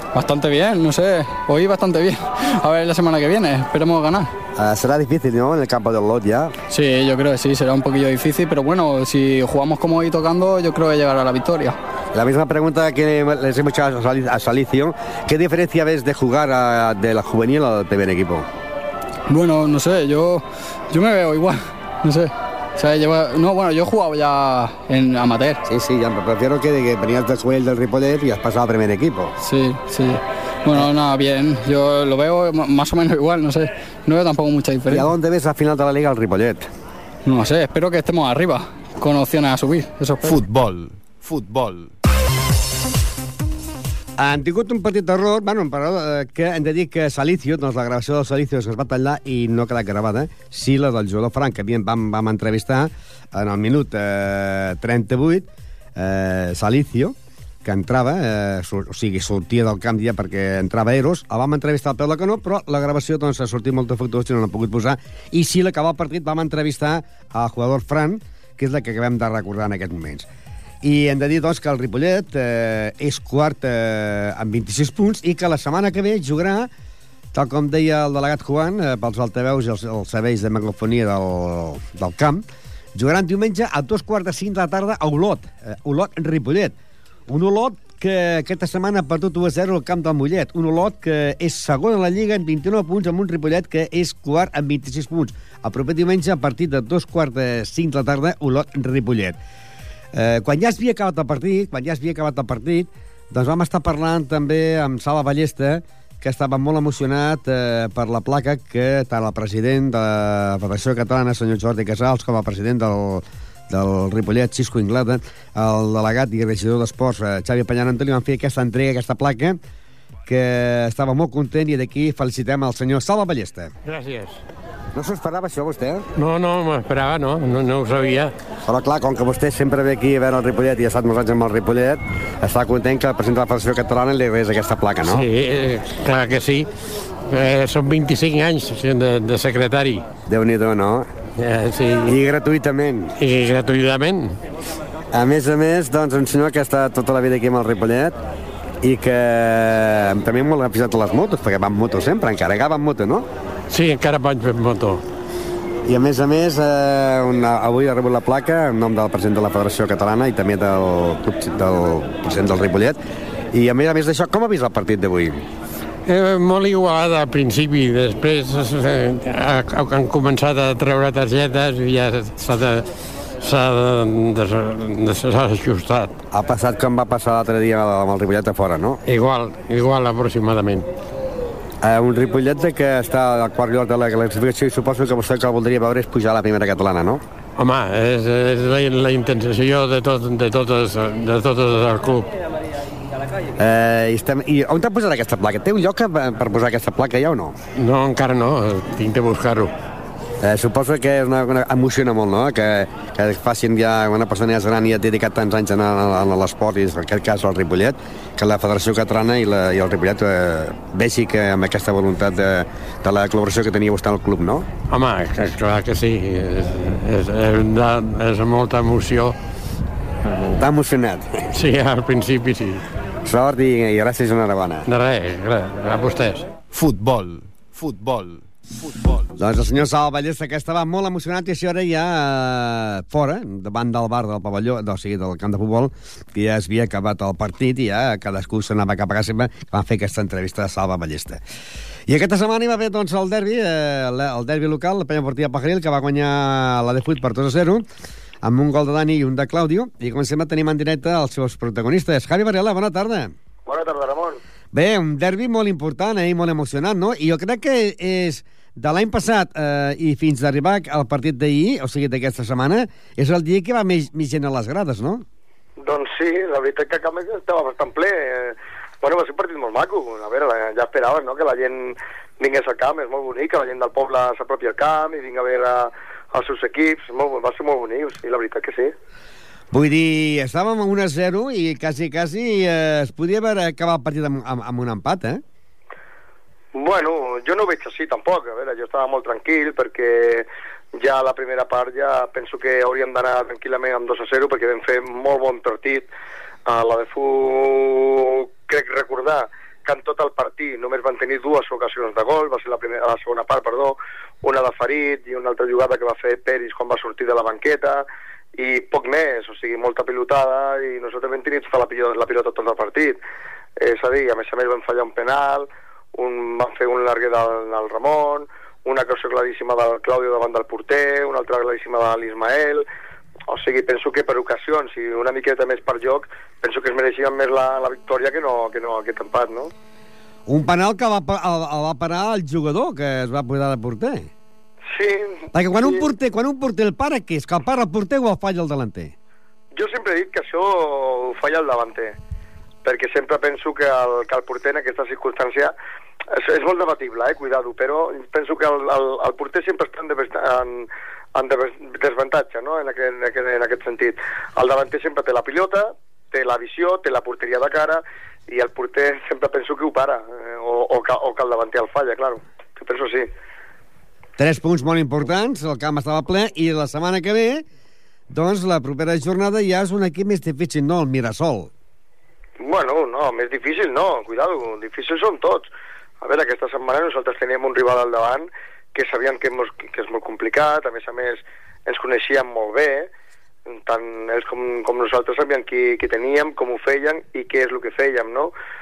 Bastante bien, no sé, hoy bastante bien. A ver la semana que viene, esperemos ganar. Ah, será difícil, ¿no? En el campo del Lot ya. Sí, yo creo que sí, será un poquillo difícil, pero bueno, si jugamos como hoy tocando, yo creo que llegará la victoria. La misma pregunta que les hemos hecho a Salicio. ¿Qué diferencia ves de jugar a- de la juvenil al primer equipo? Bueno, no sé, yo, yo me veo igual, no sé. O sea, lleva- no, bueno, yo he jugado ya en amateur. Sí, sí, ya me prefiero que, que venías del juvenil del Ripollet y has pasado al primer equipo. Sí, sí. Bueno, nada, bien. Yo lo veo más o menos igual, no sé. No veo tampoco mucha ¿Y a diferencia. dónde ves al final de la liga el Ripollet? No sé, espero que estemos arriba, con opciones a subir. Eso espero. Futbol. Futbol. Han tingut un petit error, bueno, però, eh, que hem de dir que Salicio, doncs la gravació del Salicio es va tallar i no ha quedat gravada, sí la del jugador Frank, que havíem, vam, vam entrevistar en el minut eh, 38, eh, Salicio, que entrava, eh, o sigui, sortia del camp ja perquè entrava Eros, el vam entrevistar al peu de canó, però la gravació doncs, ha sortit molt defectuosa i no l'han pogut posar, i sí, l'acabar el partit vam entrevistar al jugador Fran, que és la que acabem de recordar en aquests moments. I hem de dir, doncs, que el Ripollet eh, és quart eh, amb 26 punts i que la setmana que ve jugarà, tal com deia el delegat Juan, eh, pels altaveus i els, els serveis de megafonia del, del camp, jugaran diumenge a dos quarts de cinc de la tarda a Olot, eh, Olot-Ripollet. Un Olot que aquesta setmana ha perdut 1-0 al camp del Mollet. Un Olot que és segon a la Lliga amb 29 punts, amb un Ripollet que és quart amb 26 punts. El proper diumenge, a partir de dos quarts de cinc de la tarda, Olot-Ripollet. Eh, quan ja es havia acabat el partit, quan ja es havia acabat el partit, doncs vam estar parlant també amb Sala Ballesta, que estava molt emocionat eh, per la placa que tant el president de la Federació Catalana, senyor Jordi Casals, com el president del, del Ripollet, Xisco Inglada, el delegat i regidor d'Esports, eh, Xavi Peñaranta, li van fer aquesta entrega, aquesta placa, que estava molt content i d'aquí felicitem el senyor Sala Ballesta. Gràcies. No s'ho esperava això, vostè? No, no, m'esperava, no, no, no ho sabia. Però clar, com que vostè sempre ve aquí a veure el Ripollet i ha estat molts anys amb el Ripollet, està content que el president de la Federació Catalana li res aquesta placa, no? Sí, eh, clar que sí. Eh, són 25 anys de, de secretari. Déu-n'hi-do, no? Eh, sí. I gratuïtament. I gratuïtament. A més a més, doncs, un senyor que estat tota la vida aquí amb el Ripollet i que també molt aficionat a les motos, perquè va amb moto sempre, encara que va amb moto, no? Sí, encara vaig per moto. I a més a més, eh, una, avui ha rebut la placa en nom del president de la Federació Catalana i també del, club, del president del Ripollet. I a més a més d'això, com ha vist el partit d'avui? Eh, molt igualada al principi, després eh, ha- han començat a treure targetes i ja s'ha de s'ha ajustat. Ha passat com va passar l'altre dia amb el Ripollet a fora, no? Igual, igual aproximadament. Eh, un Ripollet que està al quart lloc de la classificació i suposo que vostè el que voldria veure és pujar a la primera catalana, no? Home, és, és la, la intenció de, tot, de, totes, de totes del club. Eh, i, estem, I on t'ha posat aquesta placa? Té un lloc per posar aquesta placa ja o no? No, encara no, tinc de buscar-ho. Eh, suposo que és una, una, emociona molt, no? Que, que facin ja una persona ja gran i ha dedicat tants anys a, a, a l'esport, i en aquest cas al Ripollet, que la Federació Catalana i, la, i el Ripollet eh, vegi que amb aquesta voluntat de, de la col·laboració que tenia vostè al club, no? Home, clar que sí, és, és, és, de, és molta emoció. Està emocionat. Sí, al principi sí. Sort i, i gràcies i enhorabona. De res, res, a vostès. Futbol. Futbol. Futbol. Doncs el senyor Sal Ballesta, que estava molt emocionat i això ara ja eh, fora, davant del bar del pavelló, no, o sigui, del camp de futbol, que ja es havia acabat el partit i ja cadascú s'anava cap a casa seva, que van fer aquesta entrevista de Salva Ballesta. I aquesta setmana hi va haver doncs, el derbi, eh, el, derbi local, la penya portiva Pajaril, que va guanyar la de Fuit per 2 a 0, amb un gol de Dani i un de Claudio, i comencem a tenir en directe els seus protagonistes. Javi Varela, bona tarda. Bona tarda, Ramon. Bé, un derbi molt important eh, i molt emocionant, no? I jo crec que és de l'any passat eh, i fins d'arribar al partit d'ahir, o sigui, d'aquesta setmana, és el dia que va més, més gent a les grades, no? Doncs sí, la veritat que a Camp estava bastant ple. Eh, Bueno, va ser un partit molt maco. A veure, ja esperaves, no?, que la gent vingués al camp, és molt bonic, que la gent del poble s'apropi al camp i vinga a veure els seus equips, molt, va ser molt bonic, sí, la veritat que sí. Vull dir, estàvem a 1-0 i quasi, quasi eh, es podia haver acabat el partit amb, amb, amb un empat, eh? Bueno, jo no ho veig així tampoc, a veure, jo estava molt tranquil perquè ja la primera part ja penso que hauríem d'anar tranquil·lament amb 2 a 0 perquè vam fer molt bon partit. A la de Fu crec recordar que en tot el partit només van tenir dues ocasions de gol, va ser la, primera, la segona part, perdó, una de Farid i una altra jugada que va fer Peris quan va sortir de la banqueta, i poc més, o sigui, molta pilotada, i nosaltres vam tenir tota la pilota, la pilota tot el partit. És a dir, a més a més vam fallar un penal, un, van fer un larguer del, del Ramon, una cosa claríssima del Claudio davant del porter, una altra claríssima de l'Ismael, o sigui, penso que per ocasions i una miqueta més per joc, penso que es mereixien més la, la victòria que no, que no aquest empat, no? Un penal que va, el, el va parar el jugador que es va posar de porter. Sí. Perquè quan sí. un porter, quan un porter el para, què és? Que el para el porter o el falla el delanter? Jo sempre he dit que això ho falla el davanter, perquè sempre penso que el, que el porter en aquesta circumstància és, és molt debatible, eh, cuidado, però penso que el, el, el porter sempre està en, en, en des- desavantatge, no?, en aquest, en, aquest, en aquest sentit. El davanter sempre té la pilota, té la visió, té la porteria de cara, i el porter sempre penso que ho para, eh, o, o, que, o que el davanter el falla, claro. Jo penso sí. Tres punts molt importants, el camp estava ple, i la setmana que ve, doncs, la propera jornada ja és un equip més difícil, no? El Mirasol. Bueno, no, més difícil no, cuidado, difícils són tots. A veure, aquesta setmana nosaltres teníem un rival al davant que sabíem que, mos, que és molt complicat, a més a més ens coneixíem molt bé, tant ells com, com nosaltres sabíem qui, qui teníem, com ho feien i què és el que fèiem, no?